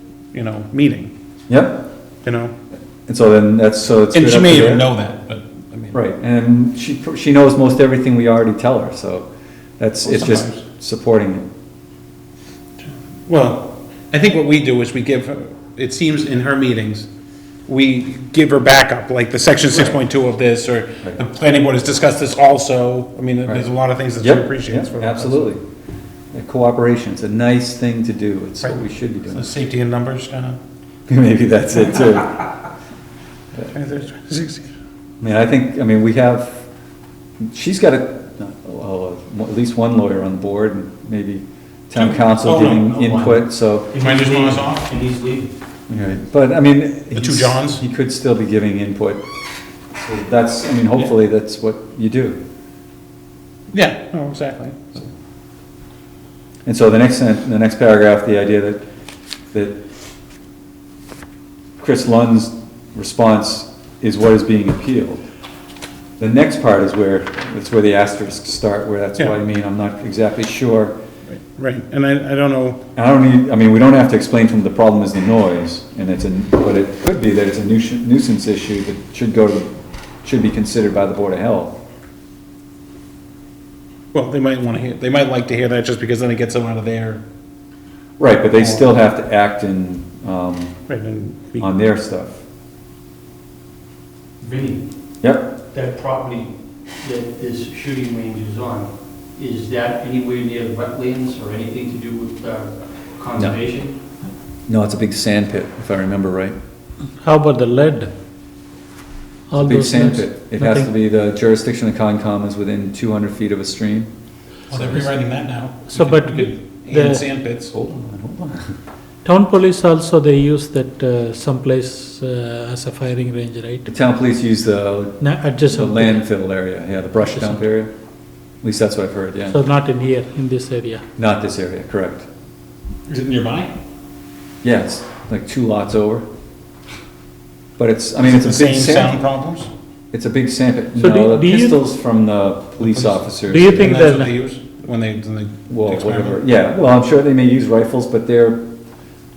you know, meeting, Yep, you know? and so then that's, so it's. And good she up may to even there. know that, but, I mean. Right, and she, pr- she knows most everything we already tell her, so that's, Well, it's just sometimes. supporting it. Well, I think what we do is we give, her- it seems in her meetings, we give her backup, like the section six point two of this, or the Right. planning board has discussed this also. I mean, there's a Right. lot of things that she Yep, appreciates. yep, from us. Absolutely. And Cooperation, it's a nice thing to do, it's what we should be So doing. Safety in numbers, kind of. Maybe that's it too. I mean, I think, I mean, we have, she's got a, oh, uh, at least one lawyer on board, and maybe town Two. council Oh, no, giving no, one. input, so. Mine just went off. And he's leaving. Right, but I mean. The two he's- Johns? He could still be giving input. So That's, I mean, hopefully that's what you do. Yeah, no, exactly. And so the next, sen- the next paragraph, the idea that, that Chris Lund's response is what is being appealed. The next part is where, that's where the asterisks start, where that's what I Yeah. mean, I'm not exactly sure. Right, and I, I don't know, I don't need, I mean, we don't have to explain to them the problem is the noise, and it's a, but it could be that it's a nuisance nuisance issue that should go to, should be considered by the Board of Health. well, they might want to hear, they might like to hear that just because then it gets them out of there. Right, but they still have to act in, um, Right, and be- on their stuff. Vinnie, Yep, that property that this shooting range is on, is that anywhere near wetlands or anything to do with uh, conservation? no, it's a big sand pit, if I remember right. How about the lead? All Big those sand leads? pit. It has to Nothing. be, the jurisdiction of Concom is within two hundred feet of a stream. well, they're rewriting that now. So, You could- but you could the- add Sand pits. Hold on, hold on. Town police also, they use that uh, someplace uh, as a firing range, right? The town police use the, Na- the Adjacent. landfill area, yeah, the brush dump area. At least that's what I've heard, yeah. So not in here, in this area. Not this area, correct. Is it nearby? Yes, like two lots over. But it's, I mean, it's The a big same sound sand, problems? it's a big sand pit. So do- No, the do you- pistols from the police Do you officers, And think that's what they that, use when they, when they. well, experiment? whatever, yeah, well, I'm sure they may use rifles, but they're,